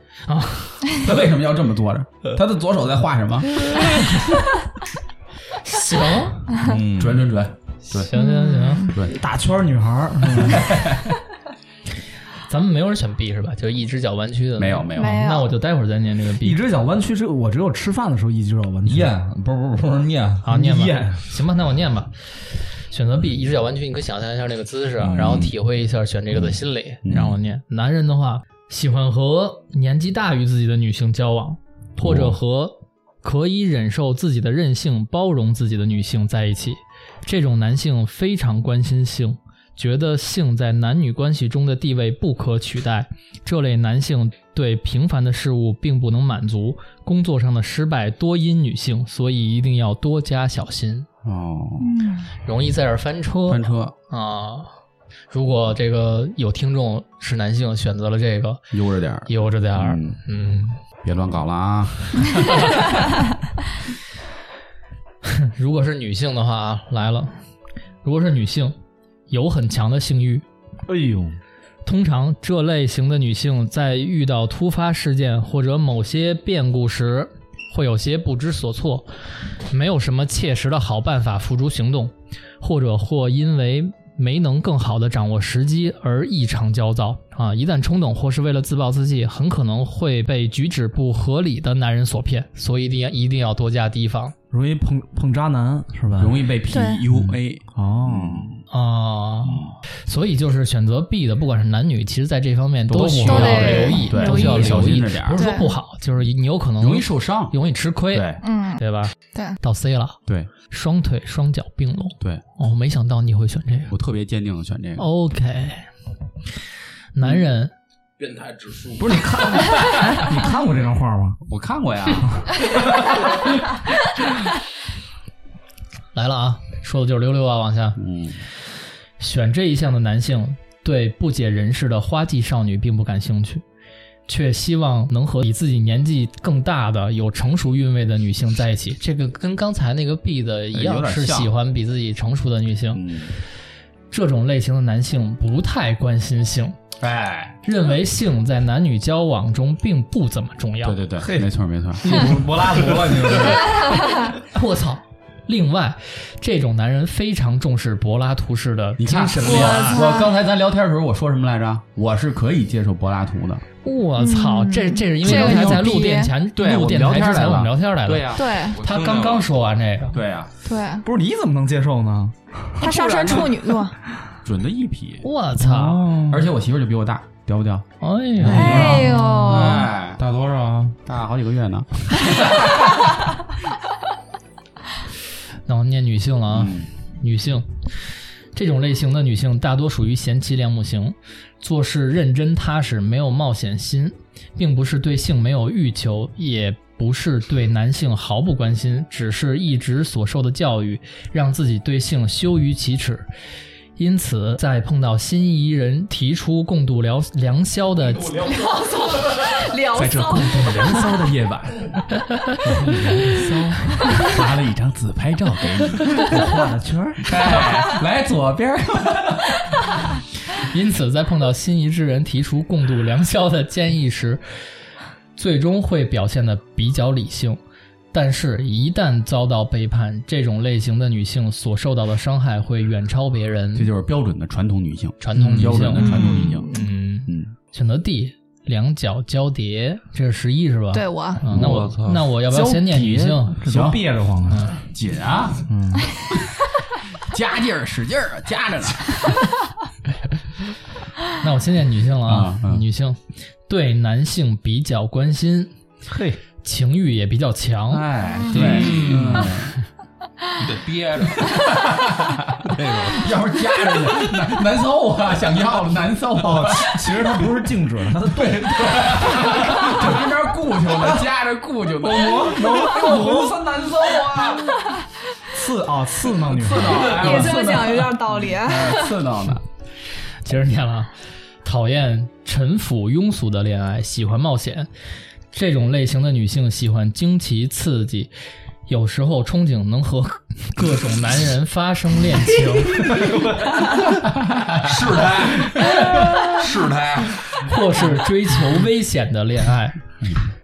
啊， 他为什么要这么坐着？他的左手在画什么？行 嗯，准准准，对行行行。对，打圈儿女孩儿，是吧 咱们没有人选 B 是吧？就一只脚弯曲的，没有没有，没有那我就待会儿再念这个一 B 只脚弯曲，只有我只有吃饭的时候一只脚弯曲，念，不是不是不是念，啊，念吧嗯念，行吧，那我念吧。选择 B，一只脚弯曲，你可以想象一下那个姿势啊，嗯然后体会一下选这个的心理。然后念，男人的话，喜欢和年纪大于自己的女性交往，或者和可以忍受自己的任性、包容自己的女性在一起。这种男性非常关心性，觉得性在男女关系中的地位不可取代。这类男性对平凡的事物并不能满足，工作上的失败多因女性，所以一定要多加小心。哦，嗯，容易在这儿翻车翻车啊。如果这个有听众是男性，选择了这个，悠着点儿，悠着点儿，嗯嗯，别乱搞了啊！嗯 如果是女性的话，来了。如果是女性，有很强的性欲。哎呦，通常这类型的女性在遇到突发事件或者某些变故时，会有些不知所措，没有什么切实的好办法付诸行动，或者或因为没能更好的掌握时机而异常焦躁啊！一旦冲动或是为了自暴自弃，很可能会被举止不合理的男人所骗，所以一定要一定要多加提防。容易碰碰渣男是吧？容易被对 PUA 哦，啊、所以就是选择 B 的，不管是男女，其实在这方面都需要不好留意，对都需要留意小留心意着点儿不是说不好，就是你有可能容易受伤，容易吃亏，对嗯，对吧？对到 C 了，对双腿双脚并拢。对，哦，没想到你会选这个。我特别坚定的选这哦个。 OK，男人变态指数不是你看，哎你看过 这张画吗？我看 过呀，来了啊，说的就是溜溜啊，往下嗯，选这一项的男性对不解人世的花季少女并不感兴趣，却希望能和比自己年纪更大的、有成熟韵味的女性在一起。这个跟刚才那个 B 的一哎有样，点是像喜欢比自己成熟的女性。嗯这种类型的男性不太关心性，哎，认为性在男女交往中并不怎么重要。对对对，没错没错，柏拉图了，你这 我操！另外，这种男人非常重视柏拉图式的你精看神我恋爱。我刚才咱聊天的时候我说什么来着？我是可以接受柏拉图的，我操！嗯这这是因为这个刚才牛在逼录电前，对录我们电聊台天之前来我们了聊天来了。对呀、啊对他刚刚说完这个，对呀、对，不是你怎么能接受呢？他上升处女座，准的一匹，我啊操！而且我媳妇儿就比我大，屌不屌？哎呀，哎呦，哎，大多少啊？大好几个月呢。那我念女性了啊，嗯女性。这种类型的女性大多属于贤妻良母型，做事认真踏实，没有冒险心，并不是对性没有欲求，也不是对男性毫不关心，只是一直所受的教育让自己对性羞于启齿。因此，在碰到心仪人提出共度良良宵的聊在这骚共，度良宵的 夜晚，我用燃骚发了一张自拍照给你，我画的圈儿，哎，来左边儿，因此，在碰到心仪之人提出共度良宵的建议时，最终会表现得比较理性。但是，一旦遭到背叛，这种类型的女性所受到的伤害会远超别人。这就是标准的传统女性，传统女标性准的传统女性。嗯，嗯，选择 D，两脚交叠，这是十一是吧？对。我啊、那我操那我要不要先念女性？这都憋着慌啊！紧啊，嗯， 加劲儿，使劲儿，夹着呢。那我先念女性了啊，啊啊女性对男性比较关心，嘿，情欲也比较强。哎，对，你 得憋 着，要不夹着呢，难难受啊，想要了，难受啊， 其实它不是静止的，它这边边顾就呢，夹着顾就呢，我浑身难受啊！刺啊，刺挠女刺也这么讲有点道理。刺挠呢。接着念了啊，讨厌陈腐庸俗的恋爱，喜欢冒险。这种类型的女性喜欢惊奇刺激，有时候憧憬能和各种男人发生恋情，是他， 是他，或是追求危险的恋爱。